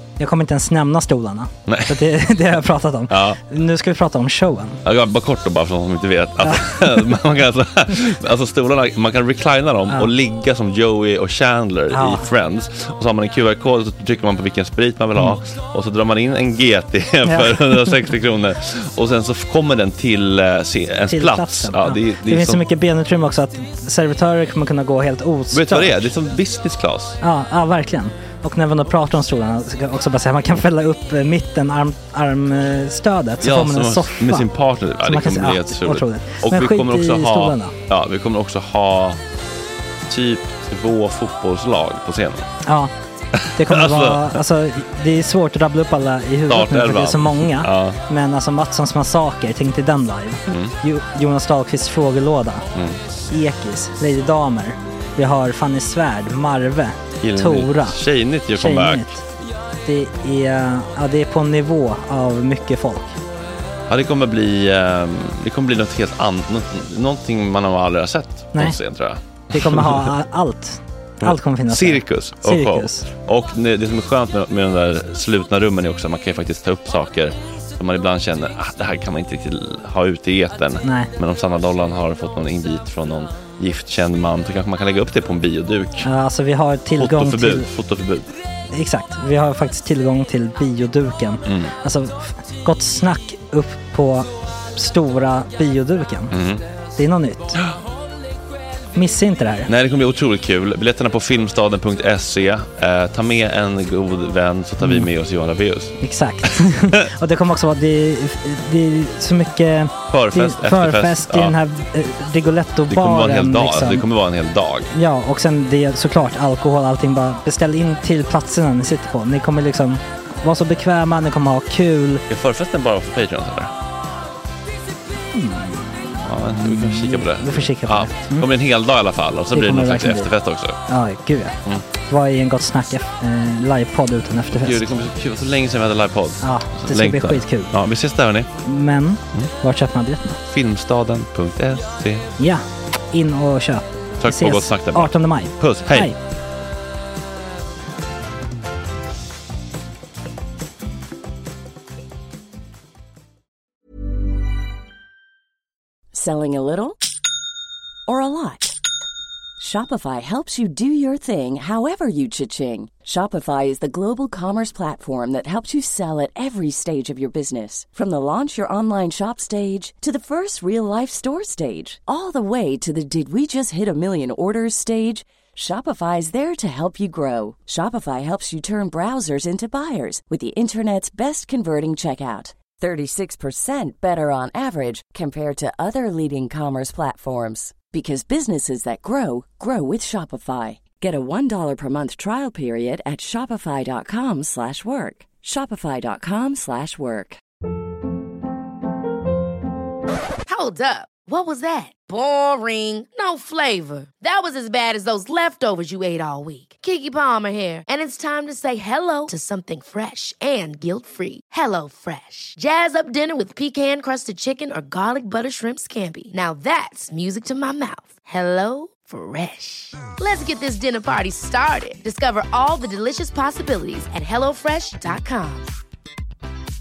Jag kommer inte ens nämna stolarna. Nej. För det, det har jag pratat om. Ja, Nu ska vi prata om showen. jag går bara kort och bara för de som inte vet. Alltså, man kan alltså, alltså stolarna, man kan reclina dem Ja. och ligga som Joey och Chandler Ja. i Friends. Och så har man en QR-kod och så trycker man på vilken sprit man vill Mm. ha. Och så drar man in en GT för 160 kronor. Och sen så kommer den till eh, se- ens Till plats. platsen. Ja, Ja. det, är- det är finns så som- mycket benutrymme också att servitörer kommer kunna gå helt ostört. Vet du vad det är? Det är som business class. Ja, ja, verkligen. Och när vi ändå pratar om stolarna så kan jag också bara säga att man kan fälla upp eh, mitten arm, armstödet så Ja, får man en som- soffa. Med sin partner. Som Ja, det man kan kommer se- bli ja, jätteroligt. otroligt. Och Men vi skit kommer i också ha, stolarna. ja, vi kommer också ha typ två fotbollslag på scenen. Ja, det kommer Alltså. vara, alltså, det är svårt att rabbla upp alla i huvudet nu för det är Startelvan. så många. Ja. Men alltså Matssons massaker, tänk dig den live. Jo, Jonas Dahlqvists frågelåda, Mm. Ekis, Lady Damer. Vi har Fanny Svärd, Marve, Gillen- Tora, Tjejnytt gör comeback. Tjejnytt. Det är, ja, det är på en nivå av mycket folk. Ja, det kommer bli, eh, det kommer bli något helt annat. något- Någonting man aldrig har sett på Nej. en scen tror jag. Vi kommer ha allt. Allt kommer finnas där. Cirkus och Cirkus. show. Och det det som är skönt med, med de där slutna rummen är också att man kan ju faktiskt ta upp saker som man ibland känner att ah, det här kan man inte riktigt ha ute i etern. Nej. Men om Sanna Dollan har fått någon invit från någon gift känd man så kanske man kan lägga upp det på en bioduk. Ja, Alltså vi har tillgång Fotoförbud. till, Fotoförbud. exakt, vi har faktiskt tillgång till bioduken. Mm. Alltså, f- gott snack upp på stora bioduken. Mm. Det är något nytt. Missa inte det här. Nej, det kommer bli otroligt kul. Biljetterna på filmstaden.se. Eh, ta med en god vän så Mm. tar vi med oss Johan Rabaeus. Exakt. och det kommer också vara, det är, det är så mycket det är Förfest, förfest efterfest. i ja. den här eh, det kommer vara en Rigoletto-baren. hel dag. liksom. Det kommer vara en hel dag. Ja, och sen det är såklart alkohol allting. Bara beställ in till platserna ni sitter på. Ni kommer liksom vara så bekväma, ni kommer ha kul. Är förfesten bara för Patreons eller? Ja, vi kan kika på det. Mm. Vi får kika på Ja, det. Mm. det kommer bli en hel dag i alla fall och så Det blir det kommer någon slags verkligen bli. efterfest också. Ja, gud ja. Mm. Vad är en gott snack eh, livepodd utan efterfest? Gud, det kommer bli så kul. Det var så länge sedan vi hade livepodd. Ja, det ska Längtar. Mm. bli skitkul. Ja, vi ses där hörni. Men, vart köper man biljetterna? Filmstaden.se. Ja, in och köp. Vi Tack på gott snack där bara. 18 maj. Puss, hej! Hej. Selling a little or a lot? Shopify helps you do your thing however you cha-ching. Shopify is the global commerce platform that helps you sell at every stage of your business. From the launch your online shop stage to the first real life store stage, all the way to the did we just hit a million orders stage. Shopify is there to help you grow. Shopify helps you turn browsers into buyers with the internet's best converting checkout. 36% better on average compared to other leading commerce platforms because businesses that grow grow with Shopify. Get a $1 per month trial period at shopify.com/work. slash work. shopify.com/work. slash work. Hold up. What was that? Boring. No flavor. That was as bad as those leftovers you ate all week. Kiki Palmer here, and it's time to say hello to something fresh and guilt-free. Hello Fresh. Jazz up dinner with pecan-crusted chicken or garlic butter shrimp scampi. Now that's music to my mouth. Hello Fresh. Let's get this dinner party started. Discover all the delicious possibilities at hellofresh.com.